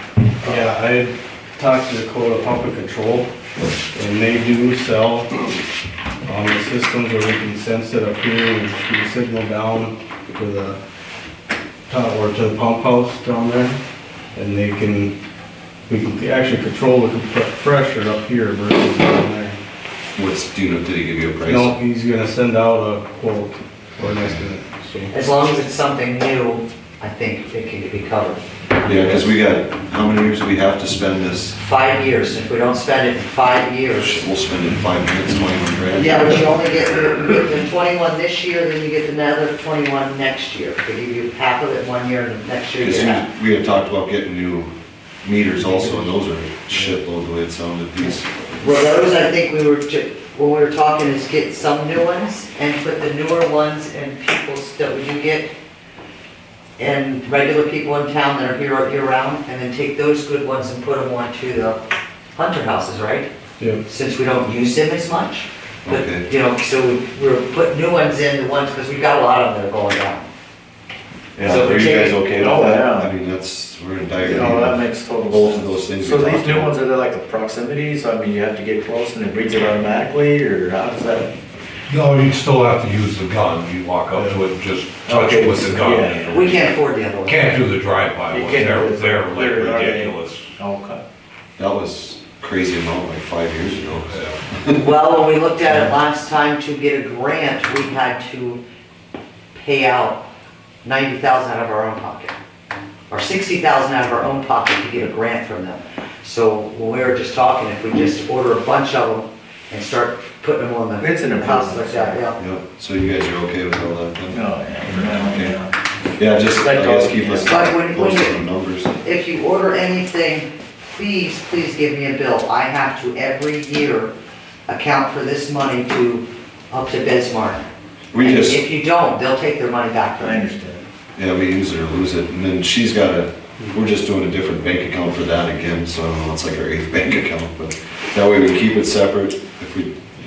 Yeah, I talked to Dakota Pump and Control, and they do sell, um, the systems where we can sense it up here and shoot a signal down to the, top or to the pump house down there, and they can, we can actually control the comp- pressure up here versus down there. What's, do you know, did he give you a price? No, he's gonna send out a quote or an estimate, so. As long as it's something new, I think it can be covered. Yeah, because we got, how many years do we have to spend this? Five years, if we don't spend it in five years. We'll spend it in five minutes, twenty-one grand. Yeah, but you only get, you get the twenty-one this year, then you get another twenty-one next year. They give you half of it one year and next year you Because get half. we we had talked about getting new meters also, and those are shitload the way it sounded, these. Well, those, I think we were, ju- what we were talking is get some new ones and put the newer ones in people's, that you get, and regular people in town that are here all year round, and then take those good ones and put them on to the hunter houses, right? Yeah, Since we don't use them as much. But, Okay. you know, so we're putting new ones in, the ones, because we've got a lot of them that are going down. Yeah, So are you guys take- okay with Oh, that? yeah. I mean, that's, we're in dire You know, Oh, that need. makes total Both of sense. those things we So these talked new about. ones, are they like the proximity, so I mean, you have to get close and it reads it automatically, or how does that? No, you still have to use the gun, you walk up to it, and just touch it with the gun. We can't afford the other one. Can't do the drive-by, You ones. can't do they're, the- they're like they're already- ridiculous. Okay. That was crazy amount like five years ago. Yeah. Well, when we looked at it last time to get a grant, we had to pay out ninety thousand out of our own pocket. Or sixty thousand out of our own pocket to get a grant from them. So when we were just talking, if we just order a bunch of them and start putting them on the. It's an the houses like that, yeah. Yeah, so you guys are okay with all that Oh, then? yeah. Okay. Yeah. Yeah, just, I Like, guess uh, keep us Like, when- when posted you- on numbers. If you order anything, please, please give me a bill. I have to every year account for this money to, up to Bismarck. We And just, If you don't, they'll take their money back from I you. understand. Yeah, we use it or lose it, and then she's got a, we're just doing a different bank account for that again, so I don't know, it's like our eighth bank account, but that way we keep it separate, if we,